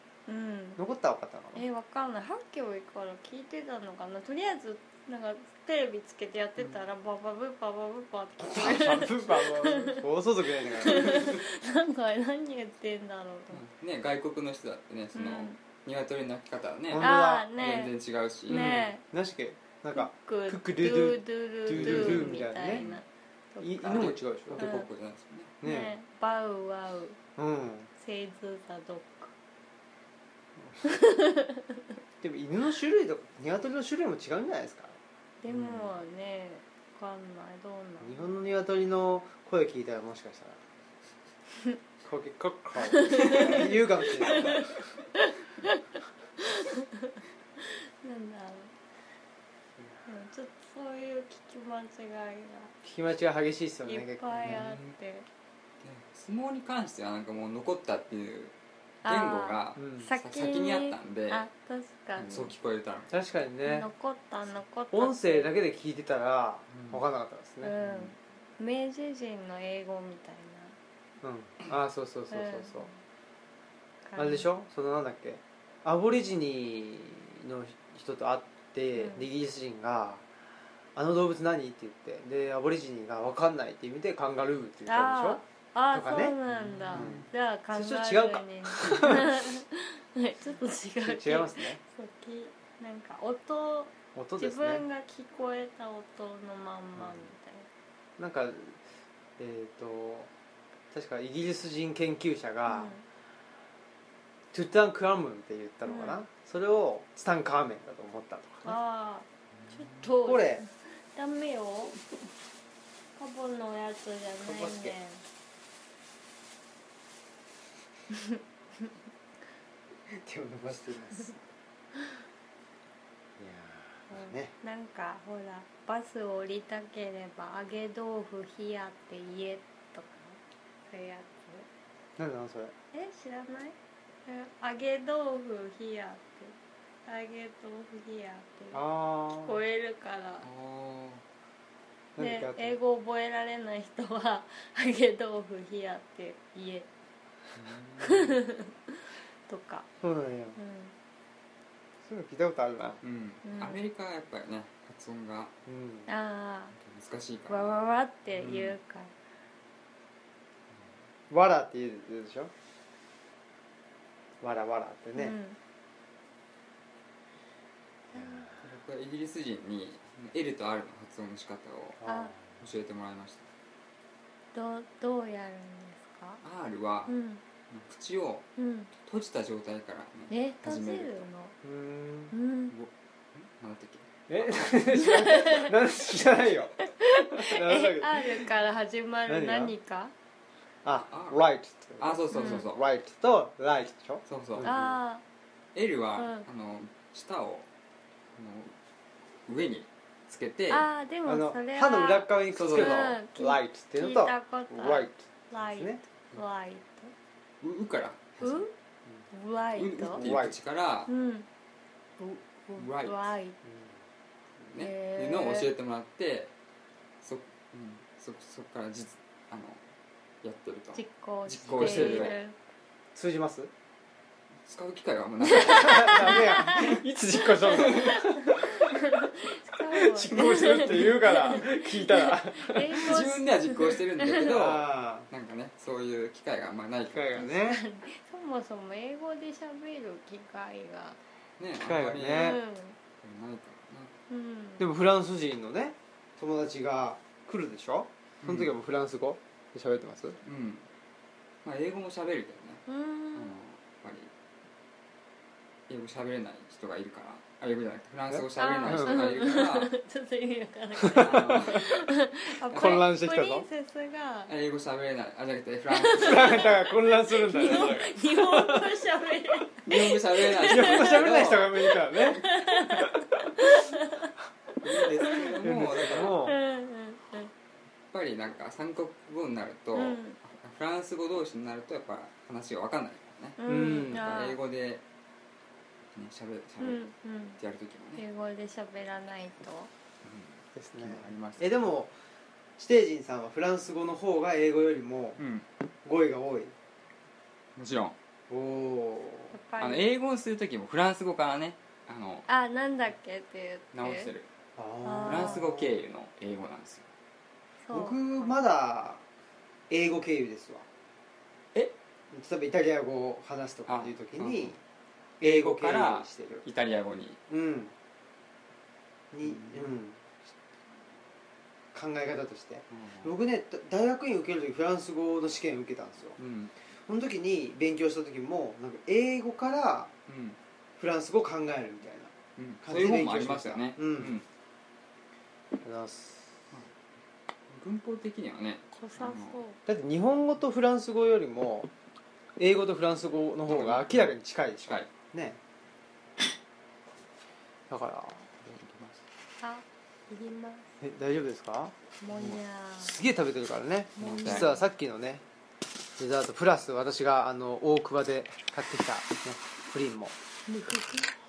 うん残ったは分かったのかなえわかんない発狂いから聞いてたのかなとりあえずなんかテレビつけてやってたら「パパブーパパブーパ」って聞こえパンプパン放送族じゃないんだからるなんか何言ってんだろうと思ってね外国の人だってねその、うん鶏の鳴き方はね本当だああね全然違うし、ね何しっけなんかクックッククドドゥゥドゥドゥルドゥドルドゥゥみたいみなとかい犬も違うでしょで国語じゃないですよねねねバウワウうんセイズザドッグでも犬の種類とか鶏の種類も違うんじゃないですかでもねわかんないどう日なの本の鶏の声聞いたらもしかしたら 「コケコッコ」言うかもしれないなんだろうでもちょっとそういう聞き間違い聞き間違い激しいですよがねいっ結構ぱいねあって相撲に関してはなんかもう残ったっていうあー言語がうんさ先先にあったんであ確かそうに聞こえたの確かにね残った残った音声だけで聞いてたらうん分かんなかったですねうん明治人の英語みたいうんああそうそうそうなそうそううんあれでしょそのなんだっけアボリジニの人と会って、うんでイギリス人が「あの動物何?」って言ってでアボリジニが「分かんない」って意味で「カンガルー」って言ったんでしょあーあとー、かねそうなんだ、うんじゃあ考えそれちょっと違うかね ちょっと違う 違いますねさっきなんか音、音で自すね分が聞こえた音のまんまみたいなんかえっ、と確かイギリス人研究者な、が、うんトゥタンクアムンって言ったのかな、うんそれをツタンカーメンだと思ったとかねああちょっとこれダメよカボのやつじゃないカボスケねん手を伸ばしていますいやーねなんかほらバスを降りたければ揚げ豆腐冷やって言えとかそういうやつなんだなそれえ知らないえ揚げ豆腐冷やって揚げ豆腐冷やってあ聞こえるからおーなんだでっけあ英と語覚えられない人は 「揚げ豆腐冷や」って言えとか、そうなんやうそういうの聞いたことあるなうん、うんアメリカはやっぱりね発音がうんん、あ難しいかあわらわわって言うから、わらって言うでしょわらわらってね、うん僕はイギリス人に L と R の発音の仕方をあ教えてもらいましどうどうやるんですかた R はうん口をうん閉じた状態から、ね、え閉じるのーうーんうん何だったっけえ 知らないなん知らない よなんだっえけ R から始まる何何かああ right ってあそうそうそうそう、 right と right でしょそうそんう、あ L は、うんあの舌をあの上につけてーあーであものそれは歯の裏側にくっつけるのうん聞い right っていうの聞いとたことあ right るラでイすねトライううからトうラうイうってトいう口からう、んライトライトねへーいうのを教えてもらってそ,、うん、そそこから実あのやってると実行している実行してる通じます使う機会はあんまな い実ダメや いつ実行したの使実うわ行してる って言うから聞いたら英語分では実行してるんだけ どなあんかねそういう機会があんまないー機から会がねそもそも英語で喋る機会が、ね機会があんまりねないかうんうんでもフランス人のね友達が来るでしょらその時はもうフランス語で喋ってますうん、うんまあ、英語も喋るけどね、うあのやっん ぱり英語喋れない人がいるからあ英語じゃなくてフランス語喋れない人がいるからちょっと意味わからないあのあプリ混乱してきたぞプリンセスが英語喋れないあじゃなくてフラン スだから混乱するんだよね日本語喋れる日本語喋れないい人や本当喋れない人がいるからねいいんですけどもだからやっもうんぱりなんか三国語になると、うんフランス語同士になるとやっぱ話が分かんないからね、うんうんうんじやっゃあぱ英語で、ね、しゃべしゃうべんうっんてやるときもね、英語で喋らないとですうんねありますえでもステージンさんはフランス語の方が英語よりもうん語彙が多いもちろんおおやっあぱのり英語にするときもフランス語からねあのあなんだっけって言って直してるあフーランス語経由の英語なんですよそう僕まだ英語経由ですわえ例えばイタリア語を話すとかっていう時あうんに英語経由にしてるイタリア語にうんに、うん、考え方として僕ねだ大学院受ける時フランス語の試験受けたんですようんその時に勉強した時もなんか英語からうんフランス語を考えるみたいうんそ感うじでいう本勉もあ強りしまましたすよね、うんな文法的にはね濃さそうだって日本語とフランス語よりも英語とフランス語の方が明らかに近いでしょ近いねだからあいりますえ大丈夫ですかもにゃすげえ食べてるからねもにゃ実はさっきのねデザートプラス私があの大久保で買ってきた、ね、プリンも